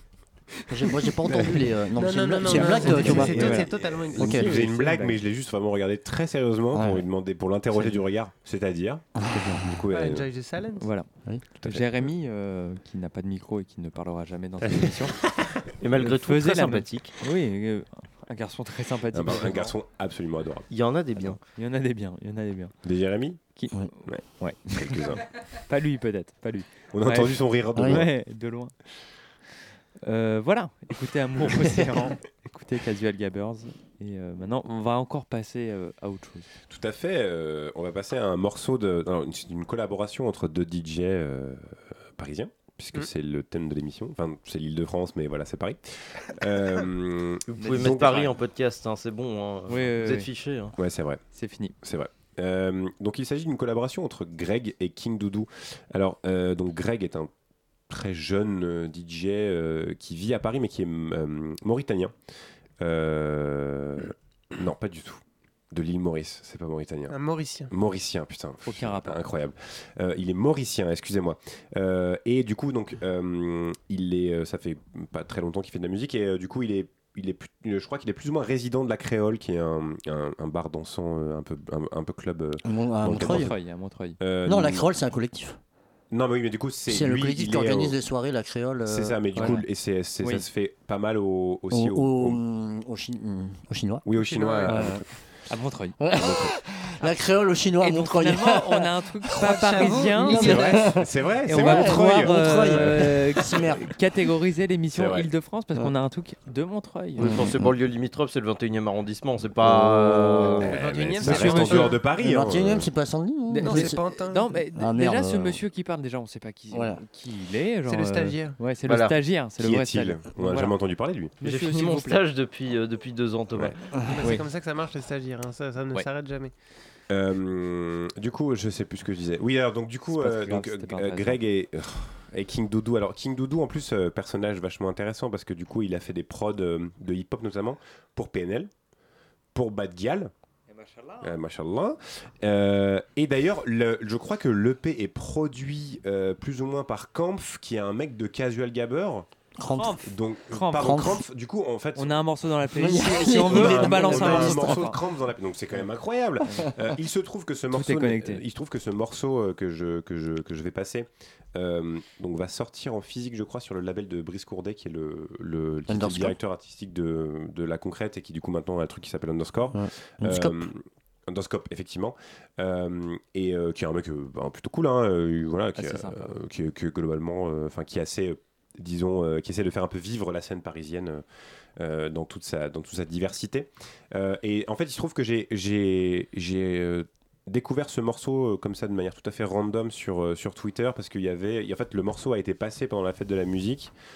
euh, moi, j'ai pas entendu les. euh, Non, c'est non, une blague- non, c'est une non, blague, c'est- euh, Thomas. c'est to- c'est totalement une blague. Ok. J'ai une blague, mais je l'ai juste vraiment regardé très sérieusement Ouais. pour lui demander, pour l'interroger du regard, c'est-à-dire. Du coup, Ouais, elle- Enjoy the Silence. voilà fait. Jérémy euh, qui n'a pas de micro et qui ne parlera jamais dans cette émission Et malgré tout, très sympathique. oui euh, un garçon très sympathique Ah bah, un garçon absolument adorable. Il y en a des biens. il y en a des biens il y en a des biens Des Jérémy qui Ouais. ouais Quelques-uns. pas lui peut-être pas lui On a Bref. entendu son rire de loin. Ouais, de loin. Euh, voilà, écoutez Amour Océan, écoutez Casual Gabbers, Et euh, maintenant, on va encore passer euh, à autre chose. Tout à fait. euh, on va passer à un morceau de. non, une- C'est une collaboration entre deux DJ euh, parisiens, puisque Mm. c'est le thème de l'émission. Enfin, c'est l'île de France, mais voilà, c'est Paris. Euh, Vous pouvez donc- mettre Paris en podcast, hein, c'est bon. hein. Oui, oui, Vous êtes oui. fichés. hein. Ouais, c'est vrai. C'est fini. C'est vrai. Euh, donc il s'agit d'une collaboration entre Greg et King Doudou. Alors euh, donc Greg est un très jeune euh, DJ euh, qui vit à Paris mais qui est euh, mauritanien. Euh, non, pas du tout. De l'île Maurice, c'est pas mauritanien. Un Mauricien. Mauricien, putain. Aucun rapport. Incroyable. Euh, il est mauricien, excusez-moi. Euh, et du coup, donc, euh, il est, ça fait pas très longtemps qu'il fait de la musique et euh, du coup, il est, il est, plus- je crois qu'il est plus ou moins résident de la Créole, qui est un, un- un bar dansant euh, un peu, un, un peu club. euh, À Mon- Montreuil. cadre- Montreuil, à Montreuil. Euh, Non, la créole, c'est un collectif. Non, mais oui, mais du coup, c'est C'est le collectif qui organise au- les soirées, la créole. C'est ça, mais du coup, et Oui. ça se fait pas mal au, aussi Au- au, au- au Chi- au Chinois. Oui, au Chinois. À- À Montreuil. La créole au chinois à Montreuil. on a un truc pas parisien. C'est vrai, c'est vrai, Et on va pouvoir Montreuil. euh, catégoriser l'émission. Île-de-France parce qu'on a un truc de Montreuil. Oui, c'est banlieue limitrophe, c'est le 21e arrondissement, c'est pas. Eh, Le 21e, mais c'est dehors de Paris. Le hein. 21 e c'est pas Saint-Denis hein Non, c'est Pantin. Non, mais Ah, déjà, ce euh. monsieur qui parle, déjà, on sait pas qui, Voilà. qui il est. C'est le euh, stagiaire. Ouais, c'est le stagiaire. C'est le Qui vrai est-il stagiaire. On n'a jamais entendu parler de lui. J'ai fini mon stage depuis, euh, depuis deux ans, Thomas. Oui. C'est comme ça que ça marche les stagiaires, hein. ça, ne s'arrête jamais. Euh, du coup, je sais plus ce que je disais. Oui, alors donc du coup, euh, grave, donc, euh. Greg et, et King Doudou. Alors King Doudou, en plus, euh, personnage vachement intéressant parce que du coup, il a fait des prods euh, de hip-hop notamment pour PNL, pour Bad Gyal. Mashallah. Euh, et d'ailleurs, le- je crois que l'EP est produit euh, plus ou moins par Kampf, qui est un mec de Casual Gabber. Krampf. Donc, Krampf. pardon, Krampf. Krampf. Du coup, en fait, On a un morceau dans la playlist. si on on veut, on balance on a un un morceau. morceau de Krampf dans la donc c'est quand même incroyable. Euh, il se trouve que ce morceau, euh, il se trouve que ce morceau euh, que je que je que je vais passer, euh, donc va sortir en physique, je crois, sur le label de Brice Courdet, qui est le, le, le directeur artistique de, de la concrète et qui du coup maintenant a un truc qui s'appelle Underscore. Ouais. Euh, Underscope. Effectivement, Euh, et euh, qui est un mec euh, bah, plutôt cool, hein, euh, voilà, qui, Assez euh, qui, est- qui globalement, euh, enfin, qui est assez, euh, disons, euh, qui essaie de faire un peu vivre la scène parisienne euh, euh, dans toute sa, dans toute sa diversité. Et en fait, il se trouve que j'ai, découvert ce morceau comme ça de manière tout à fait random sur, sur Twitter parce qu'il y avait, en fait, le morceau a été passé pendant la fête de la musique